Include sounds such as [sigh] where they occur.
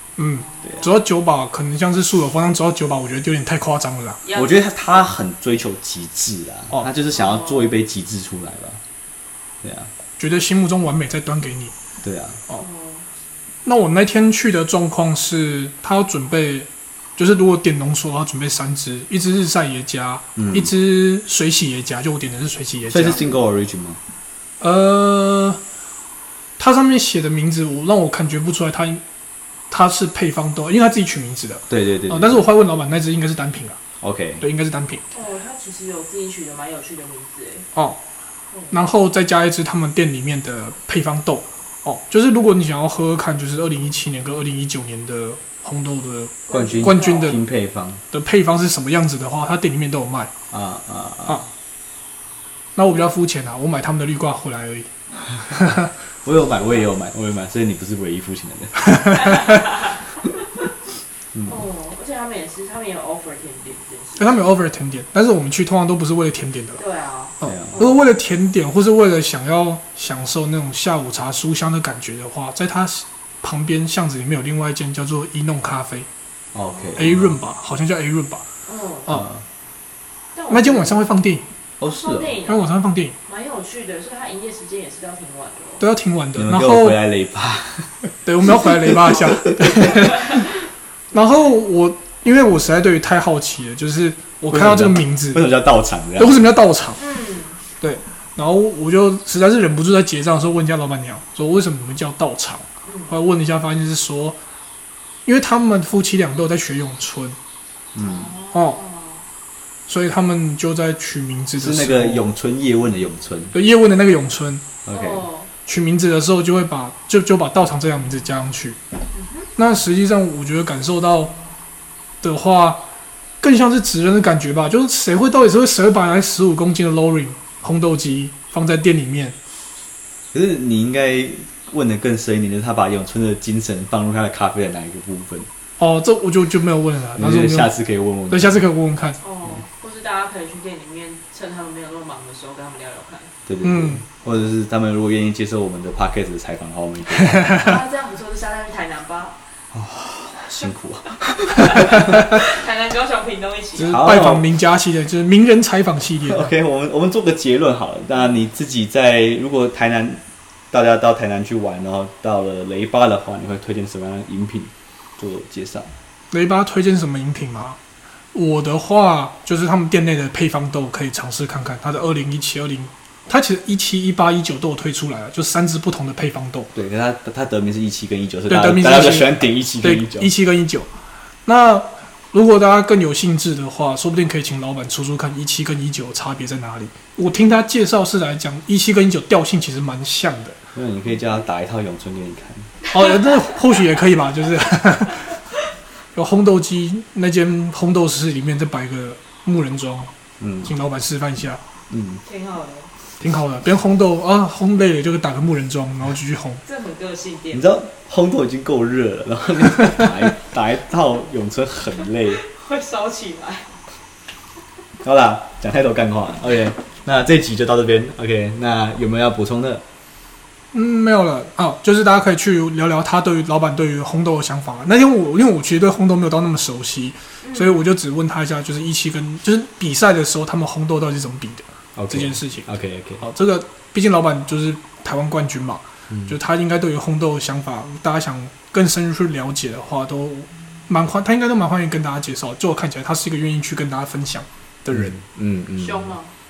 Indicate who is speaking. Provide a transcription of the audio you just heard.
Speaker 1: 嗯
Speaker 2: 对啊，
Speaker 1: 主要九把可能像是素有方向，主要九把我觉得有点太夸张了啦。
Speaker 2: 我觉得他他很追求极致啊，
Speaker 1: 哦
Speaker 2: 他就是想要做一杯极致出来吧。对啊，
Speaker 1: 觉得心目中完美再端给你。
Speaker 2: 对啊，
Speaker 3: 得
Speaker 1: 那我那天去的状况是，他要准备，就是如果点浓缩，他准备三支，一支日晒耶加，
Speaker 2: 嗯
Speaker 1: 一支水洗耶加，就我点的是水洗耶加
Speaker 2: 所以。是 single origin 吗？
Speaker 1: 呃，它上面写的名字，我让我感觉不出来它，它是配方豆，因为他自己取名字的。
Speaker 2: 对对对
Speaker 1: 哦
Speaker 2: 对，
Speaker 1: 但是我会问老板，那支应该是单品啊，
Speaker 2: OK，
Speaker 1: 对，应该是单品
Speaker 3: 哦，他其实有自己取的蛮有趣的名字哎，
Speaker 1: 哦
Speaker 3: 嗯。
Speaker 1: 然后再加一支他们店里面的配方豆哦，就是如果你想要喝喝看，就是二零一七年跟二零一九年的红豆的
Speaker 2: 冠军
Speaker 1: 冠军的
Speaker 2: 拼配方
Speaker 1: 的配方是什么样子的话，它店里面都有卖。
Speaker 2: 啊啊啊！
Speaker 1: 啊那我比较肤浅啊，我买他们的绿挂回来而已。
Speaker 2: 我有买，我也有买，我也有买，所以你不是唯一付钱的人。
Speaker 3: 哦，而且他们也是，他们也有 offer 甜点这件
Speaker 1: 但
Speaker 3: 事，
Speaker 1: 他们有 over 甜点，但是我们去通常都不是为了甜点的啦，
Speaker 3: 对啊，
Speaker 2: 对啊，
Speaker 1: 如果为了甜点或是为了想要享受那种下午茶书香的感觉的话，在它旁边巷子里面有另外一间叫做一弄咖啡
Speaker 2: OK
Speaker 1: A 润吧，好像叫 A 润吧。
Speaker 3: 嗯，
Speaker 1: 啊，
Speaker 2: 啊，
Speaker 3: 但
Speaker 1: 那间晚上会啊放电影，
Speaker 2: 哦是
Speaker 3: 说
Speaker 2: 哦，
Speaker 3: 电影
Speaker 1: 那晚上会放电影
Speaker 3: 蛮有趣的，所以他营业时间也是到挺晚的哦。
Speaker 1: 都要挺晚
Speaker 2: 你
Speaker 1: 的。
Speaker 2: 们
Speaker 1: 然
Speaker 2: 给我
Speaker 1: 后
Speaker 2: 回来雷吧。
Speaker 1: 对，我们要回来雷巴一
Speaker 2: [laughs]
Speaker 1: 下。然后我因为我实在对于太好奇了，就是我看到这个名字
Speaker 2: 为，什么叫到场这
Speaker 1: 对，为
Speaker 2: 样？
Speaker 1: 什么要到场？
Speaker 3: 嗯，
Speaker 1: 然后我就实在是忍不住在结账的时候问一下老板娘，说为什么你们叫道场
Speaker 3: 嗯？
Speaker 1: 后来问了一下，发现是说，因为他们夫妻俩都有在学咏春
Speaker 2: 嗯，
Speaker 1: 哦，所以他们就在取名字
Speaker 2: 是
Speaker 1: 的
Speaker 2: 那
Speaker 1: 时候
Speaker 2: 个咏春叶问的咏春。
Speaker 1: 对叶问的那个咏春，
Speaker 2: OK，
Speaker 3: 哦
Speaker 1: 取名字的时候就会把就就把道场这两个名字加上去。那实际上我觉得感受到的话，更像是职人的感觉吧，就是谁会到底是会谁会把来十五公斤的 lowering 烘豆机放在店里面？
Speaker 2: 可是你应该问的更深一点，就是他把咏春的精神放入他的咖啡的哪一个部分？
Speaker 1: 啊哦，这我就就没有问了啦，
Speaker 2: 你
Speaker 1: 但是我
Speaker 2: 觉得
Speaker 1: 没有
Speaker 2: 下次可以问问。
Speaker 1: 对，下次可以问问看。
Speaker 3: 哦，或是就是大家可以去店里面，趁他们没有那么忙的时候，跟他们聊聊看。
Speaker 2: 对对对，
Speaker 1: 嗯
Speaker 2: 或者是他们如果愿意接受我们的 podcast 的采访的话，我们也
Speaker 3: 啊，这样不错，就下山去台南吧，
Speaker 2: 辛苦啊。
Speaker 3: 台南、高雄、屏东一起
Speaker 1: 就。是
Speaker 2: 好
Speaker 1: 拜访名家系列，就是名人采访系列。
Speaker 2: [laughs] OK，我们我们做个结论好了。那你自己在如果台南大家到台南去玩，然后到了雷巴的话，你会推荐什么样的饮品做介绍？
Speaker 1: 雷巴推荐什么饮品吗？我的话就是他们店内的配方豆可以尝试看看，它的二零一七、二零，它其实一七、一八、一九都有推出来了，啊就三支不同的配方豆，
Speaker 2: 对，可是它它得名是一七跟一九，所以
Speaker 1: 对
Speaker 2: 大家
Speaker 1: 得名是
Speaker 2: 大家比较
Speaker 1: 17
Speaker 2: 喜欢点一七跟
Speaker 1: 对
Speaker 2: 一，九
Speaker 1: 一。七跟一九。那如果大家更有兴致的话，说不定可以请老板出出看一七跟一九差别在哪里。我听他介绍是来讲一七跟一九调性其实蛮像的，
Speaker 2: 那你可以叫他打一套咏春给你看。 [laughs]
Speaker 1: 哦，那或许也可以吧，就是 [laughs] 有烘豆机那间烘豆室里面再摆个木人桩，
Speaker 2: 嗯
Speaker 1: 请老板示范一下，
Speaker 2: 嗯，
Speaker 3: 挺好的，
Speaker 1: 挺好的。边烘豆啊，烘累了就打个木人桩，然后继续烘。
Speaker 3: 这很个性
Speaker 2: 你
Speaker 3: 店
Speaker 2: 知，道烘豆已经够热了，然后你打一打一套咏春很累。
Speaker 3: 会烧起来。
Speaker 2: 好啦，讲太多干话了。OK，那这集就到这边。OK，那有没有要补充的？
Speaker 1: 嗯，没有了哦，就是大家可以去聊聊他对于老板对于烘豆的想法。那天我因为我其实对烘豆没有到那么熟悉，所以我就只问他一下，就是一期跟就是比赛的时候他们烘豆到底是怎么比的这件
Speaker 2: OK，OK
Speaker 1: 事情。
Speaker 2: OK，
Speaker 1: 好，这个毕竟老板就是台湾冠军嘛，
Speaker 2: 嗯
Speaker 1: 就他应该对于烘豆的想法，大家想更深入去了解的话，都蛮欢，他应该都蛮欢迎跟大家介绍。就我看起来，他是一个愿意去跟大家分享的人，
Speaker 2: 嗯嗯，
Speaker 3: 凶吗？